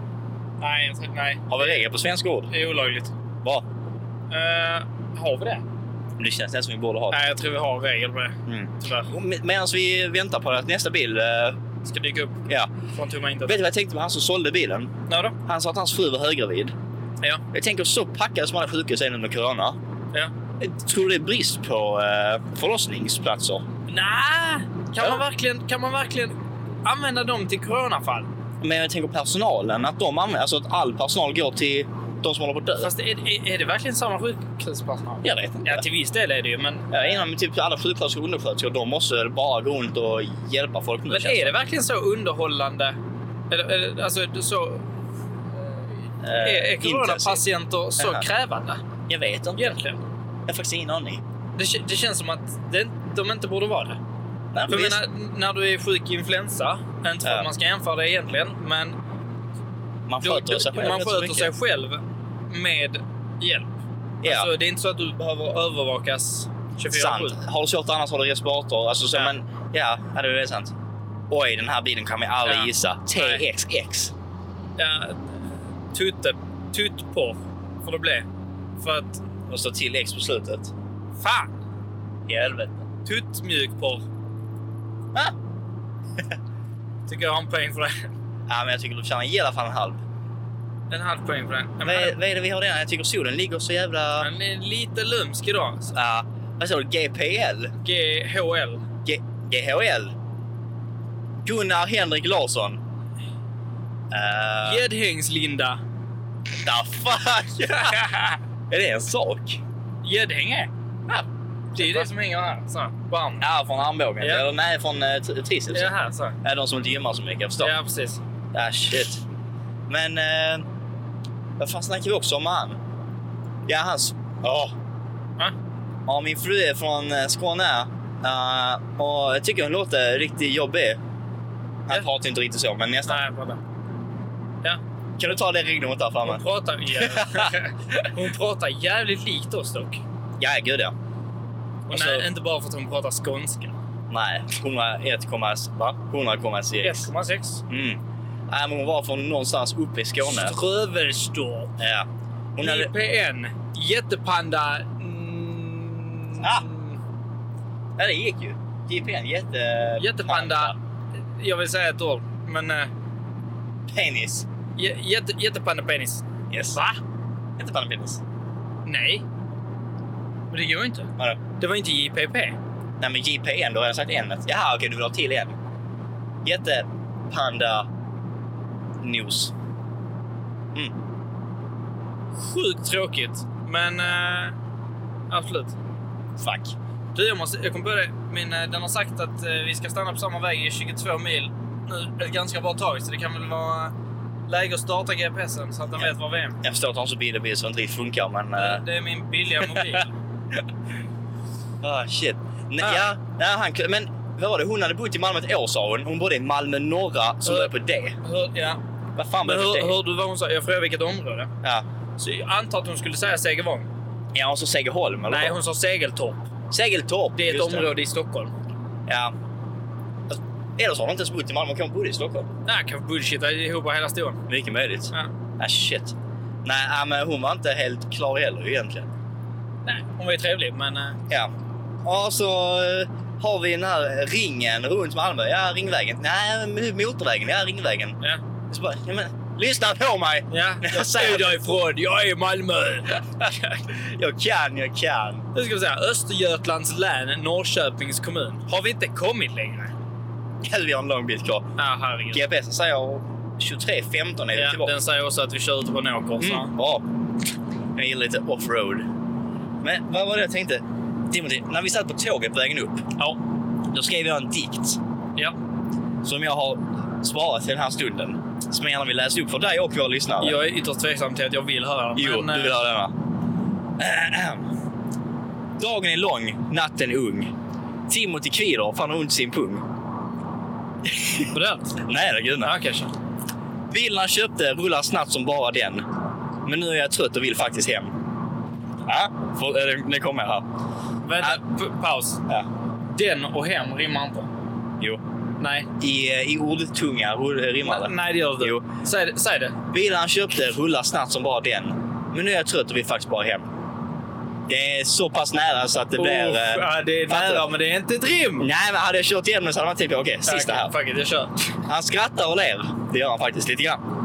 Nej, jag tror- nej. Har vi regler på svenska ord? Det är olagligt. Bra. Eh, har vi det? Det känns nästan som vi borde ha det. Nej, jag tror vi har regel på det. Mm. Tyvärr. Och med- Medan vi väntar på att nästa bil... eh, Ska dyka upp ja. från tomma intet. Vet du vad jag tänkte på han som sålde bilen? Ja, då. Han sa att hans fru var höggravid. Ja. Jag tänker så packade som alla sjukhus är nu med corona. ja. Jag tror det är brist på eh, förlossningsplatser. Nej! Kan, Ja. man verkligen, kan man verkligen använda dem till coronafall? Men jag tänker personalen, att de använder, alltså att all personal går till de som håller på att dö. Fast är, är, är det verkligen samma sjukhuspersonal? Jag vet inte. Ja, till viss del är det ju, men... Ja, innan typ alla sjuksköterskor och undersköterskor, de måste bara gå runt och hjälpa folk nu. Men känns är det verkligen så underhållande? Eller, eller, alltså, det är så... Eh, Är, är intensivt. coronapatienter så Jaha. krävande? Jag vet inte. Egentligen. Jag har faktiskt ingen aning. Det, kä- det känns som att det, de inte borde vara det. Nej, För jag visst. menar, när du är sjuk i influensa, inte för Ja. att man ska jämföra det egentligen, men man då, sköter sig själv man rätt så sköter alltså, mycket. sig själv med hjälp. Ja. Alltså, det är inte så att du behöver övervakas 24-7. sant. Har du svårt annars har du respirator. Alltså, så, Ja. Men ja, ja, det är sant. Oj, den här bilen kan vi aldrig Ja. gissa. Nej. TXX. Ja, tutte, tuttporr får det bli. För att, Och så till X på slutet. fan! I helvete. Tuttmjukporr Ah! tycker jag har en poäng för det. Ja, men jag tycker du förtjänar i alla fall en halv. En halv poäng för den. Vad är, vad är det vi har redan? Jag tycker solen ligger så jävla... Han är lite lömsk idag. eh, alltså. Ja, vad sa du? GPL? GHL. G- GHL? Gunnar Henrik Larsson? Uh, Gäddhängslinda. the fuck? är det en sak? Gäddhänge? Ja. Det är ju det som hänger här. Så. På armen. Ja, från armbågen? Ja. Eller nej, från eh, t- triceps? Ja, här så. Ja, de som inte gymmar så mycket, jag förstår. Ja, precis. Ah, shit. Men... Eh, vad fan snackar vi också om han? Ja, hans... Ja. Va? Ja, min fru är från eh, Skåne. Eh, och jag tycker hon låter riktigt jobbig. Han Ja. pratar inte riktigt så, men nästan. Nej, vänta. Ja, Kan du ta det regnumret där framme? hon pratar, jävligt, hon pratar jävligt likt oss dock. Ja, gud ja. Och Alltså- nej, inte bara för att hon pratar skånska. Nej, 101,6. Va? 100,6. 1,6. Mm. Nej, men hon var från någonstans uppe i Skåne. Strövelstorp. Ja. Hon hade... IPN. Jättepanda. Mm, Ah. Ja, det gick ju. JPN, jätte... Jättepanda. Jag vill säga ett ord, men... eh, Penis. jä- jätte, jättepandapenis. Yes. Va? Inte pandapenis. Nej. Men det går ju inte. Vadå? Det var inte JPP. Nej men JPN, då har jag sagt N. Jaha, okej du vill ha till en. Jättepanda... Nos. Sjukt tråkigt, men... eh, absolut. Fuck. Du, jag, måste, jag kom på det. Min, eh, den har sagt att eh, vi ska stanna på samma väg i 22 mil nu ett ganska bra tag, så det kan väl vara läge att starta GPSen så att den Ja. Eh. vet var vi är. Jag förstår att han så billig bil så inte riktigt funkar men... eh, Det är min billiga mobil. ah, shit. Nej, Ah. ja, nej, han, kl- men vad var det? Hon hade bott i Malmö ett år sa hon. Hon bodde i Malmö norra som Eh. började på D. Hur, ja. Vad fan Men började på D? hur, hörde du vad hon sa? Jag frågade vilket område. Ja. Så jag antar att hon skulle säga Segervång. ja, och så Segerholm eller Nej, vad? hon sa Segeltorp. Segeltorp. Det är ett just område i Stockholm. Ja. Alltså, Eller så har hon inte ens bott i Malmö och kanske bodde i Stockholm. Nej, jag kan bullshitta ihop hela historien. Mycket möjligt. Ja. Ah, shit. Nej, ja, men hon var inte helt klar heller egentligen. Nej, hon var ju trevlig, men... eh, Ja. Ja, så eh, har vi den här ringen runt Malmö. Ja, ringvägen. Nej, men motorvägen. Ja, ringvägen. Ja. Så bara, ja, men, lyssna på mig! Ja, jag säger därifrån. Jag är i Malmö. jag kan, jag kan. Nu ska vi säga Östergötlands län, Norrköpings kommun. Har vi inte kommit längre? Eller vi har en lång bit kvar. Ja, herregud. GPSen säger 23.15 är vi Ja, tillbaka. den säger också att vi kör ut på en åker. så- Mm, bra. Jag gillar lite offroad. Men vad var det jag tänkte? Timothy, när vi satt på tåget på vägen upp, Ja. då skrev jag en dikt ja. som jag har sparat till den här stunden. Som jag gärna vill läsa upp för dig och våra lyssnare. Jag är ytterst tveksam till att jag vill höra Jo, men, du vill eh, höra denna. Dagen är lång, natten ung. Timothy kvider för han har ont i sin pung. på det. här? Nej då, gud nej. Ja, kanske. Bilen han köpte rullar snabbt som bara den. Men nu är jag trött och vill faktiskt hem. Ja, för, eh, det- det kommer jag här. Vänta, Äh, p- paus. Ja. Den och hem rimmar inte. Jo. Nej. I, eh, i ordtunga rull- rimmar det. Nej, det gör det Jo. inte. Säg det. Säg det. Bilen han köpte rullar snabbt som bara den. Men nu är jag trött och vill faktiskt bara hem. Det är så pass nära så att det blir... Uff, eh, ja, det är fattar nära, du? men det är inte ett rim. Nej, men hade jag kört igenom det så hade man tänkt okej, sista Okej, här. Fuck it, jag kör. Han skrattar och ler. Det gör han faktiskt lite grann.